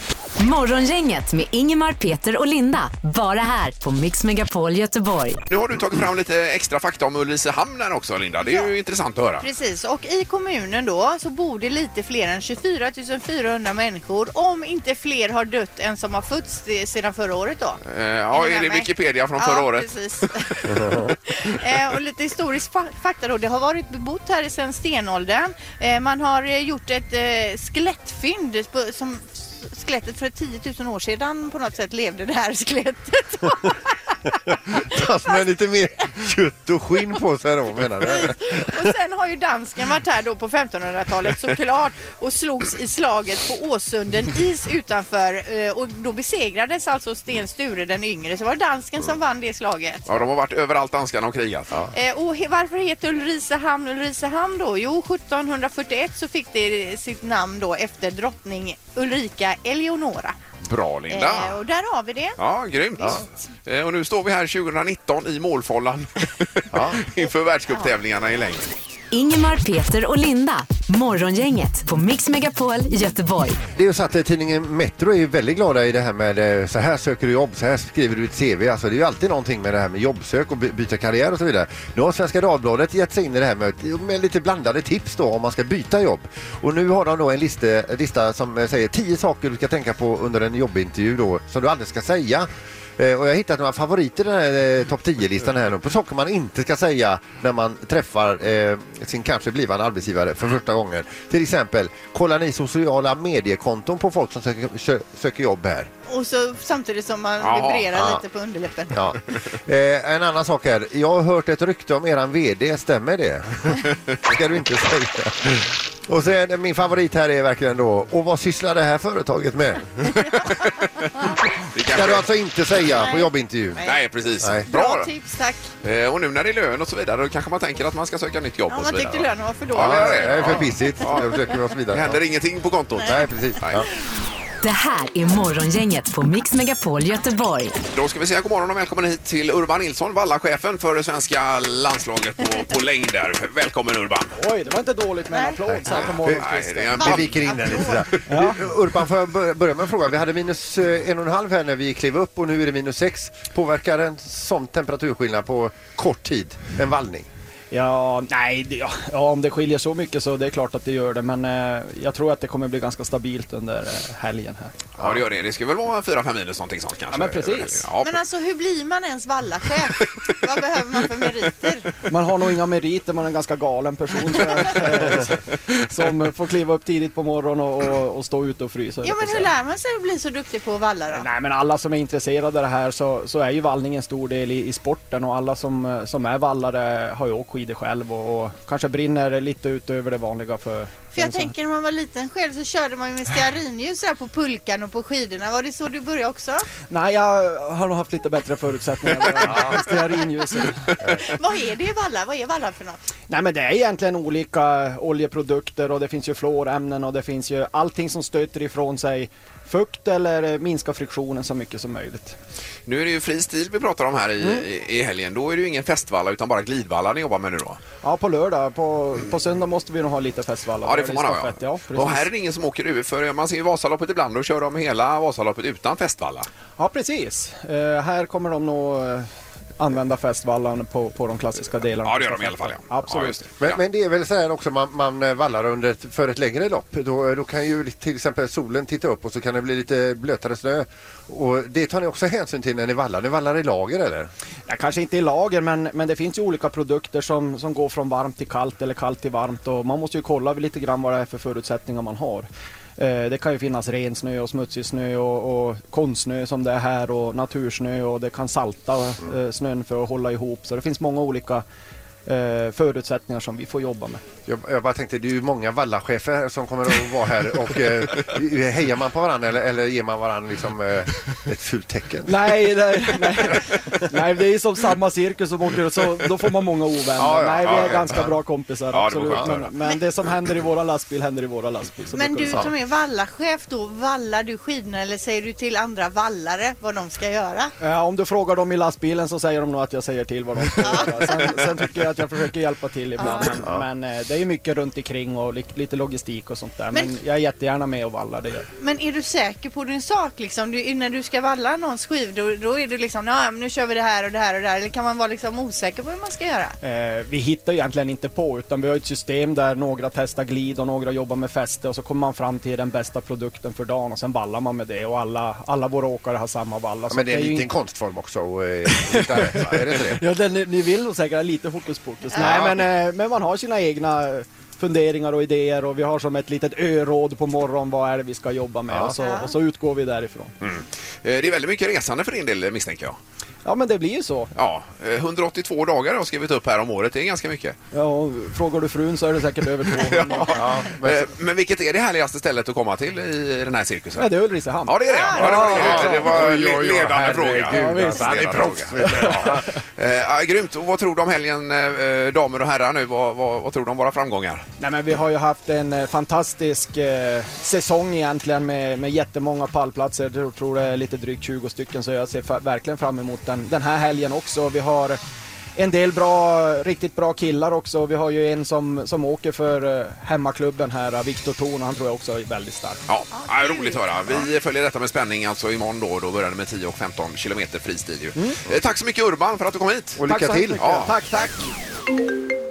Morgongänget med Ingemar, Peter och Linda. Bara här på Mix Megapol Göteborg. Nu har du tagit fram lite extra fakta om Ulricehamn här också Linda. Det är ju intressant att höra. Precis, och i kommunen då så bor det lite fler än 24 400 människor om inte fler har dött än som har fötts det- sedan förra året då. Eh, ja, är det Nej. Wikipedia från förra ja, året? Precis. eh, och lite historisk fa- fakta då. Det har varit bebott här sedan stenåldern. Eh, man har eh, gjort ett eh, skelettfynd på- som s- skelettet för 10 000 år sedan på något sätt levde det här skelettet. Fast med lite mer kött och skinn på sig då menar du? Och sen har ju dansken varit här då på 1500-talet såklart och slogs i slaget på Åsunden is utanför eh, och då besegrades alltså Sten Sture den yngre så var det dansken som vann det slaget. Ja, de har varit överallt danskarna och krigat. Eh, och he, varför heter Ulricehamn Ulricehamn då? Jo, 1741 så fick det sitt namn då efter drottning Ulrika Eleonora. Bra Linda. Eh, och där har vi det. Ja, grymt. Eh, Och nu står vi här 2019 i målfållan inför världscuptävlingarna i längd. Ingemar, Peter och Linda. Morgongänget på Mix Megapol Göteborg. Det är ju så att eh, tidningen Metro är ju väldigt glada i det här med eh, så här söker du jobb, så här skriver du ditt CV. Alltså det är ju alltid någonting med det här med jobbsök och by- byta karriär och så vidare. Nu har Svenska Dagbladet gett sig in i det här med, med lite blandade tips då om man ska byta jobb. Och nu har de då en liste, lista som eh, säger 10 saker du ska tänka på under en jobbintervju då som du aldrig ska säga. Eh, Och jag har hittat några favoriter i den här eh, topp 10-listan här nu på saker man inte ska säga när man träffar eh, sin kanske blivande arbetsgivare för första gången. Till exempel, kollar ni sociala mediekonton på folk som söker, sö- söker jobb här? Och så samtidigt som man Ja, vibrerar ja. lite på underläppen. Ja. Eh, en annan sak här, jag har hört ett rykte om eran VD, stämmer det? Det ska du inte säga. Och sen eh, min favorit här är verkligen då, och vad sysslar det här företaget med? Det Ska kanske... du alltså inte säga på jobbintervjun. Nej, precis. Nej. Bra. tips, tack. Eh, Och nu när det är lön och så vidare, då kanske man tänker att man ska söka nytt jobb Ja, och man så tyckte vidare. va? lönen var för Ja, dålig. det är för pissigt. Jag försöker oss Det vidare. händer ingenting på kontot. Nej, precis. Nej. Ja. Det här är Morgongänget på Mix Megapol Göteborg. Då ska vi säga god morgon och välkommen hit till Urban Nilsson, vallachefen för det svenska landslaget på, på längd där. Välkommen Urban! Oj, det var inte dåligt med en applåd så här på Nej, det morgonkvisten. är en Vi viker in den lite sådär. Du, Urban, får jag bör- börja med en fråga? Vi hade minus eh, en och en halv här när vi klev upp och nu är det minus sex. Påverkar en sån temperaturskillnad på kort tid en vallning? Ja, nej, det, ja, ja, om det skiljer så mycket så det är klart att det gör det. Men eh, jag tror att det kommer bli ganska stabilt under eh, helgen här. Ja, det gör det. Det ska väl vara 4-5 minus någonting sånt kanske? Ja, men precis. Ja, Men alltså hur blir man ens vallachef? Vad behöver man för meriter? Man har nog inga meriter, man är en ganska galen person tror jag, eh, som får kliva upp tidigt på morgonen och, och, och stå ute och frysa. Ja, men hur lär man sig att bli så duktig på att valla då? Nej men alla som är intresserade av det här så, så är ju vallning en stor del i, i sporten och alla som, eh, som är vallare har ju åkt skidor själv och, och kanske brinner lite utöver det vanliga för... För en sån- jag tänker när man var liten själv så körde man ju med stearinljus här på pulkan och på skidorna. Var det så du började också? Nej, jag har nog haft lite bättre förutsättningar. med Stearinljuset. Vad är det i valla? Vad är valla för något? Nej men det är egentligen olika oljeprodukter och det finns ju fluorämnen och det finns ju allting som stöter ifrån sig fukt eller minskar friktionen så mycket som möjligt. Nu är det ju fri stil vi pratar om här i, i- i helgen. Då är det ju ingen festvalla utan bara glidvalla ni jobbar med nu då. Ja, på lördag. På, på söndag måste vi nog ha lite festivaler. Ja, det får man ha. Skaffet, Ja. Ja, och här precis. är det ingen som åker ur för man ser ju Vasaloppet ibland och kör de hela Vasaloppet utan festvalla. Ja, precis. Eh, här kommer de nog eh, använda fästvallan på, på de klassiska delarna. Ja, det gör de i alla fall. Ja. Ja, Absolut. just det. Men, ja. men det är väl så här också man, man eh, vallar under ett, för ett längre lopp. Då, då kan ju till exempel solen titta upp och så kan det bli lite blötare snö. Och det tar ni också hänsyn till när ni vallar. Ni vallar i lager eller? Ja, kanske inte i lager, men, men det finns ju olika produkter som, som går från varmt till kallt eller kallt till varmt och man måste ju kolla lite grann vad det är för förutsättningar man har. Eh, Det kan ju finnas ren snö och smutsig snö och, och konstsnö som det är här och natursnö och det kan salta Mm. eh, snön för att hålla ihop. Så det finns många olika eh, förutsättningar som vi får jobba med. Jag, jag bara tänkte, det är ju många vallachefer här som kommer att vara här och eh, hejar man på varandra eller, eller ger man varandra liksom, eh, ett fult tecken? Nej, nej, nej. nej, det är ju som samma cirkus som åker och så då får man många ovänner. Ja, ja, nej, vi är ja, ja. ganska bra kompisar, Ja, det var absolut. skönt att höra. Men, men det som händer i våra lastbil händer i våra lastbil. så Men brukar du det vara. som är vallachef då, vallar du skidorna eller säger du till andra vallare vad de ska göra? Ja, Eh, om du frågar dem i lastbilen så säger de nog att jag säger till vad de ska göra. Sen, sen tycker jag att jag försöker hjälpa till ibland. Men, men, eh, det är ju mycket runt omkring och li- lite logistik och sånt där. Men, Men- jag är jättegärna med och vallar. Det gör. jag. Men är du säker på din sak liksom? Du, när du ska valla någons skidor, då är du liksom, "Nå, men nu kör vi det här och det här och det här. Eller kan man vara liksom osäker på hur man ska göra? Eh, vi hittar ju egentligen inte på utan vi har ett system där några testar glid och några jobbar med fäste och så kommer man fram till den bästa produkten för dagen och sen vallar man med det och alla, alla våra åkare har samma valla. Ja, så men det är en ju liten inte- konstform också. Och, eh, hitta rätt, va? är det inte det? Ja, den, ni vill nog säkert ha lite hokus pokus. Nej, men, eh, men man har sina egna funderingar och idéer och vi har som ett litet öråd på morgonen vad är det vi ska jobba med och, så, och så utgår vi därifrån. Eh, Det är väldigt mycket resande för din del eh, misstänker jag. Ja, men det blir ju så. Ja, eh, 182 dagar har jag skrivit upp här om året. Det är ganska mycket. Ja, och frågar du frun så är det säkert över 200. Ja, men... Eh, men vilket är det härligaste stället att komma till i den här cirkusen? Ja, det är Ulricehamn. Ja, det är det. Ja, det var, Ja, det var oj, oj, oj, ledande herregud, fråga. alltså, Ja, visst. han är proffs, Ledande fråga. Ja. Eh, Grymt. Och vad tror du om helgen, eh, damer och herrar nu? Vad, vad, vad tror du om våra framgångar? Nej, men vi har ju haft en eh, fantastisk eh, säsong egentligen med, med jättemånga pallplatser. Jag tror det är lite drygt 20 stycken så jag ser fa- verkligen fram emot den, den här helgen också. Vi har en del bra, riktigt bra killar också. Vi har ju en som, som åker för eh, hemmaklubben här, eh, Viktor Thorn. Han tror jag också är väldigt stark. Ja, ja, roligt att höra. Vi följer detta med spänning alltså imorgon då. Då börjar det med 10 och 15 kilometer fristil ju. Eh, Tack så mycket Urban för att du kom hit. Och Tack så lycka hemskt till! mycket. Ja. Tack, tack!